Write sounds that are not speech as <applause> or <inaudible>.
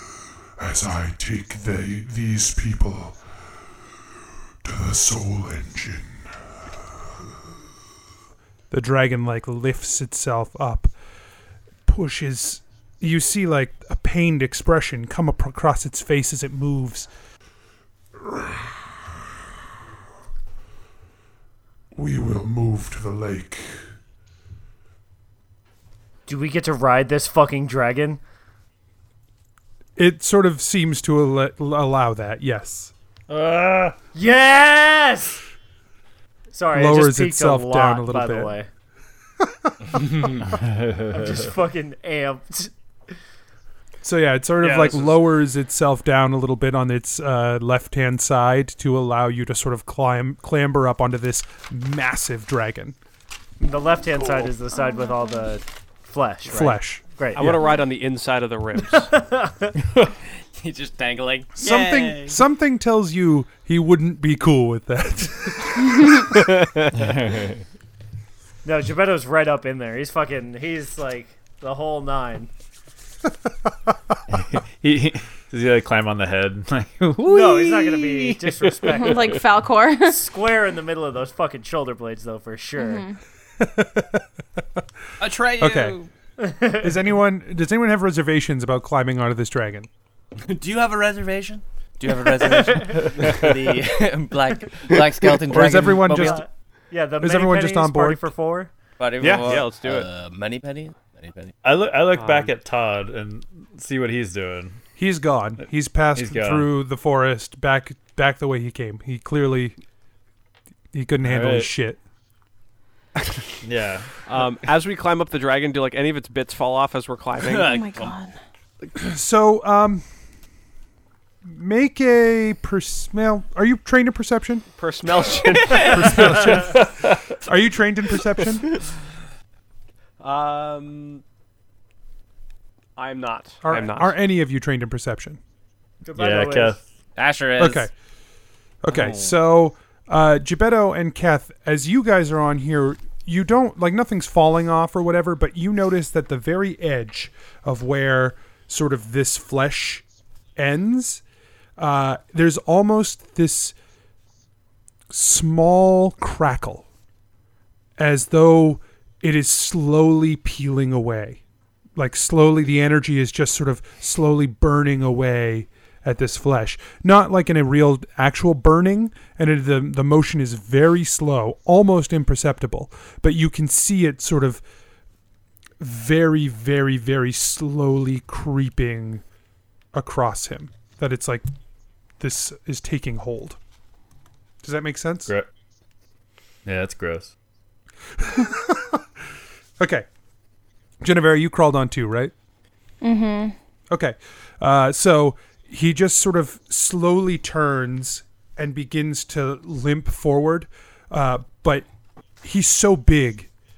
As I take the, these people to the soul engine. the dragon like lifts itself up pushes you see like a pained expression come up across its face as it moves We will move to the lake. do we get to ride this fucking dragon? it sort of seems to al- allow that yes Uh, yes! Sorry, I Lowers just peaked itself a down lot, a little by bit. the <laughs> way. I'm just fucking amped. so yeah it sort of Yeah, like this is- lowers itself down a little bit on its uh, left hand side to allow you to sort of climb clamber up onto this massive dragon The left hand side is the side with all the flesh. Right? Flesh. Great. I want to ride on the inside of the ribs. <laughs> He's just dangling. something Yay. something tells you he wouldn't be cool with <laughs> that No, Gebetto's right up in there. He's fucking. He's like the whole nine. He, he- does he like climb on the head? <laughs> Like, No, he's not gonna <laughs> be disrespectful. <laughs> Like Falcor. Square in the middle of those fucking shoulder blades, though, for sure. Mm-hmm. Atreyu. Okay. Is anyone does anyone have reservations about climbing onto this dragon? Do you have a reservation? Do you have a reservation for <laughs> the black black skeleton Or dragon? is everyone just Yeah, the is everyone just Minipennies on board? party for four. Party Yeah, for- yeah, let's do it. Uh, many penny, many penny. I look. I look back Um, at Todd and see what he's doing. He's gone. He's passed He's gone. through the forest back back the way he came. He clearly he couldn't handle his Alright. shit. Yeah. Um, as we climb up the dragon, do like any of its bits fall off as we're climbing? Oh my god. So um make a per smell are you trained in <laughs> perception? Persmelsion. Persmelsion. Are you trained in <laughs> perception? Um, I'm not. Are, I'm not. are any of you trained in perception? Yeah, Keth. Asher is. Okay. Okay. So, uh, Gebetto and Keth, as you guys are on here, you don't like nothing's falling off or whatever, but you notice that the very edge of where sort of this flesh ends, uh, there's almost this small crackle as though it is slowly peeling away. Like slowly, the energy is just sort of slowly burning away at this flesh. Not like in a real actual burning, and it, the the motion is very slow, almost imperceptible. But you can see it sort of very, very, very slowly creeping across him. That it's like this is taking hold. Does that make sense? Great. Yeah, that's gross. Okay. Genevera, you crawled on too, right? Mm-hmm. Okay. Uh, so he just sort of slowly turns and begins to limp forward, uh, but he's so big